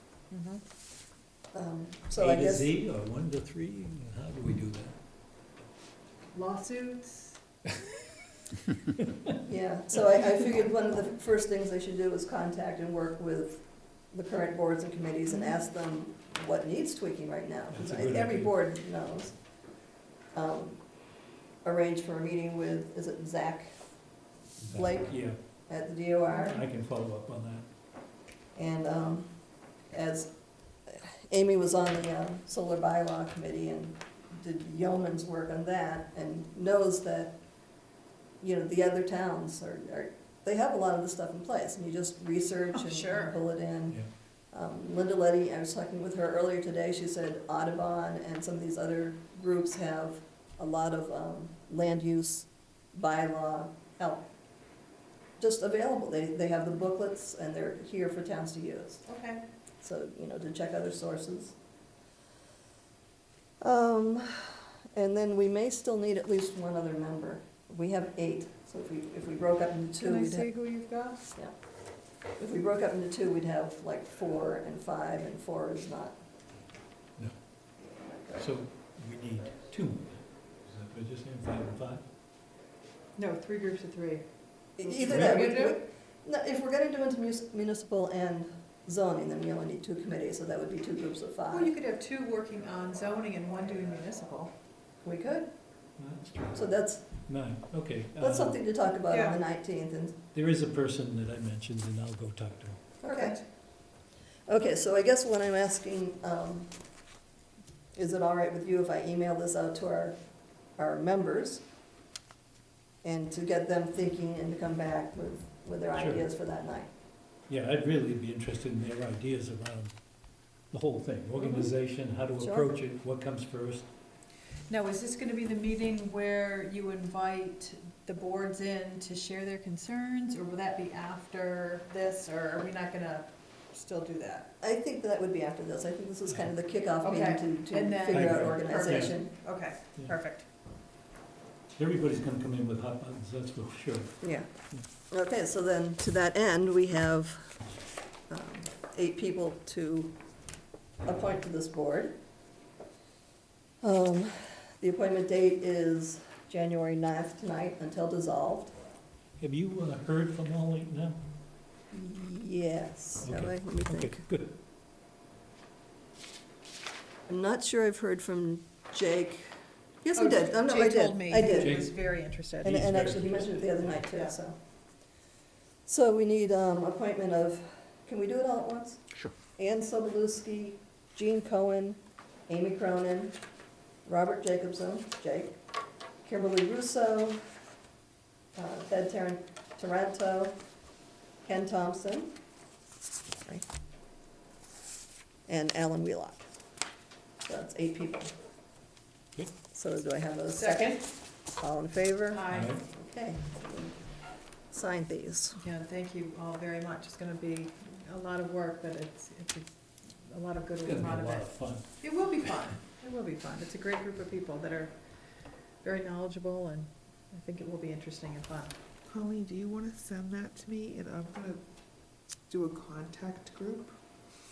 Mm-hmm. Um, So A I to guess, Z or one to three, how do we do that? Lawsuits, yeah, so I, I figured one of the first things I should do is contact and work with the current boards and committees and ask them what needs tweaking right now. That's a good Every idea. board knows. Um, Arrange for a meeting with, is it Zach Blake? Yeah, at the DOR? I can follow up on And um, as Amy was on the um, solar bylaw committee and did yeoman's work on that and knows that, you know, the other towns are, are, they have a lot of this stuff in place and you just research Oh, and- sure. and pull it that, in. yeah. Um, Linda Letty, I was talking with her earlier today, she said Audubon and some of these other groups have a lot of um, land use bylaw help just available. They, they have the booklets and they're here for towns to use, okay. so, you know, to check other sources. Um, and then we may still need at least one other member. We have eight, so if we, if we broke up into two, Can I we'd have, see who you've got? if we broke up into two, we'd have like four and five, and four is not. No. So we need two. Is that what you're saying, five and five? No, three groups of three. E-, Either that, we, Three. we- no, if we're gonna do into mus- municipal and zoning, then we only need two committees, so that would be two groups of Well, you five. could have two working on zoning and one doing municipal. We could, That's true. so that's, Nine, okay. that's Uh, something to talk about on the nineteenth, and There is a person that I mentioned and I'll go talk to him. Okay, okay, so I guess what I'm asking, um, is it all right with you if I email this out to our, our members? And to get them thinking and to come back with, with their Sure. ideas for that night? Yeah, I'd really be interested in their ideas around the whole thing, organization, how to Sure. approach it, what comes first. Now, is this gonna be the meeting where you invite the boards in to share their concerns, or will that be after this, or are we not gonna still do that? I think that would be after this, I think this is kind of the kickoff Okay, meeting to, and to then- figure out Perfect. organization. Okay, Yeah. perfect. Everybody's gonna come in with hot buttons, that's for sure. Yeah. Okay, so then, to that end, we have, um, eight people to appoint to this board. Um, the appointment date is January 9th tonight until dissolved. Have you uh, heard from all eight now? Yes, now Okay, wait, let me Okay, think. good. I'm not sure I've heard from Jake. Yes, I Oh, did, oh, no, I Jay told did, me I He did. Jake- was very And, interested. He's and very actually, he mentioned it the other night too, Yeah. so. So we need, um, appointment of, can we do it all at once? Sure. Ann Sobolewski, Jean Cohen, Amy Cronin, Robert Jacobson, Jake, Kimberly Russo, uh, Ted Taran- Taranto, Ken Thompson, sorry, and Alan Wheelock. So that's eight people. Okay. So do I have a second? All in favor? Hi. Aye. Okay. Sign these. Yeah, thank you all very much. It's gonna be a lot of work, but it's, it's a- a lot of good It's will gonna come out be a of lot it. of fun. It will be fun. It will be fun. It's a great group of people that are very knowledgeable and I think it will be interesting and fun. Colleen, do you want to send that to me and I'm gonna do a contact group